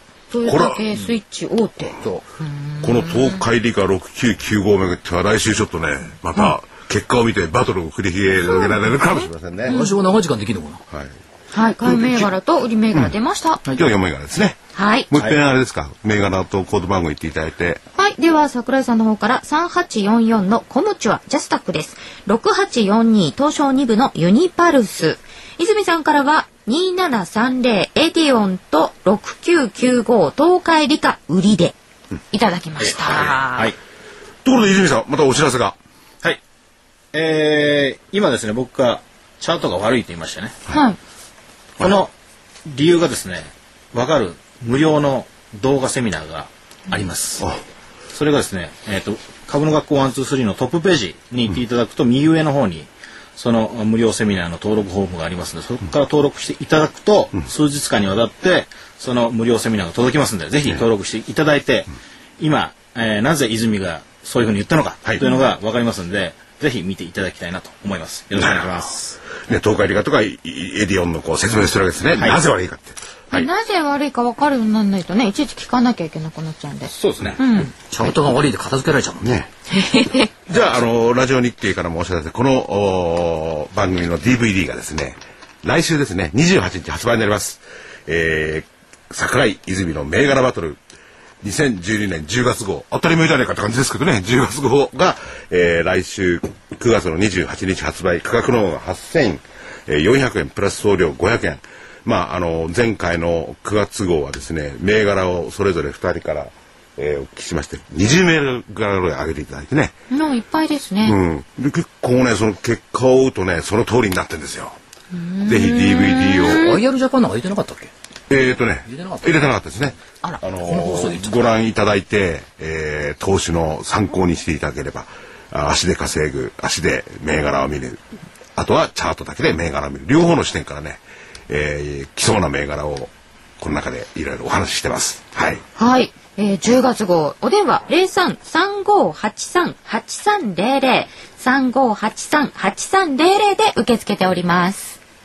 トヨタ系スイッチ大手。そうこの東海理科6995めぐっては来週ちょっとね、また、結果を見てバトルを繰り広げられるかもしれませんね。私も長い時間できるのかなはい。はい、買い銘柄と売り銘柄出ました。今日は4銘柄ですね。はい。もう一遍あれですか、銘柄とコード番号言っていただいて、はい。では、桜井さんの方から3844のコムチュア、ジャスタックです。6842、東証2部のユニパルス。泉さんからは、2730、エディオンと6995、東海理科、売りで、いただきました。はい。ところで泉さん、またお知らせが。はい。えー、今ですね、僕がチャートが悪いと言いましたね。はい。この理由がですね、わかる無料の動画セミナーがあります。それがですね、えっ、と、株の学校123のトップページに行っていただくと、右上の方に、その無料セミナーの登録フォームがありますので、そこから登録していただくと、数日間にわたって、その無料セミナーが届きますので、ぜひ登録していただいて、今、えーなぜ泉がそういうふうに言ったのか、というのがわかりますので、ぜひ見ていただきたいなと思います。よろしくお願いします。ね、東海理科とかいいエディオンのこう説明するわけですね。なぜ悪いかって。はい。なぜ悪いか分かるようにならないとね、いちいち聞かなきゃいけなくなっちゃうんで。そうですね。チャートが悪いで片付けられちゃうもんねね。じゃあ、あの、ラジオ日経からもお知らせ、このおー番組の DVD がですね、来週ですね、28日発売になります。えー、桜井泉の銘柄バトル、2012年10月号、当たり前じゃないかって感じですけどね、10月号が、えー、来週9月の28日発売、価格の方が8400円、プラス送料500円。まあ、あの、前回の9月号はですね、銘柄をそれぞれ2人から、えーお聞きしまして、20銘柄ぐらい上げていただいてね。もういっぱいですね。うん。で、結構ね、その結果を追うとね、その通りになってんですよ。ぜひ DVD を。 IR ジャパンなんか入れてなかったっけえーとね、入れてなかった入れてなかったですね。あらのーこの放送で言っちゃったご覧いただいて、えー投資の参考にしていただければ、あ足で稼ぐ、足で銘柄を見る。あとはチャートだけで銘柄を見る。両方の視点からね、えー、来そうな銘柄を、この中でいろいろお話ししてます。はい。はい。えー、10月号、お電話、03-3583-8300、3583-8300で受け付けております。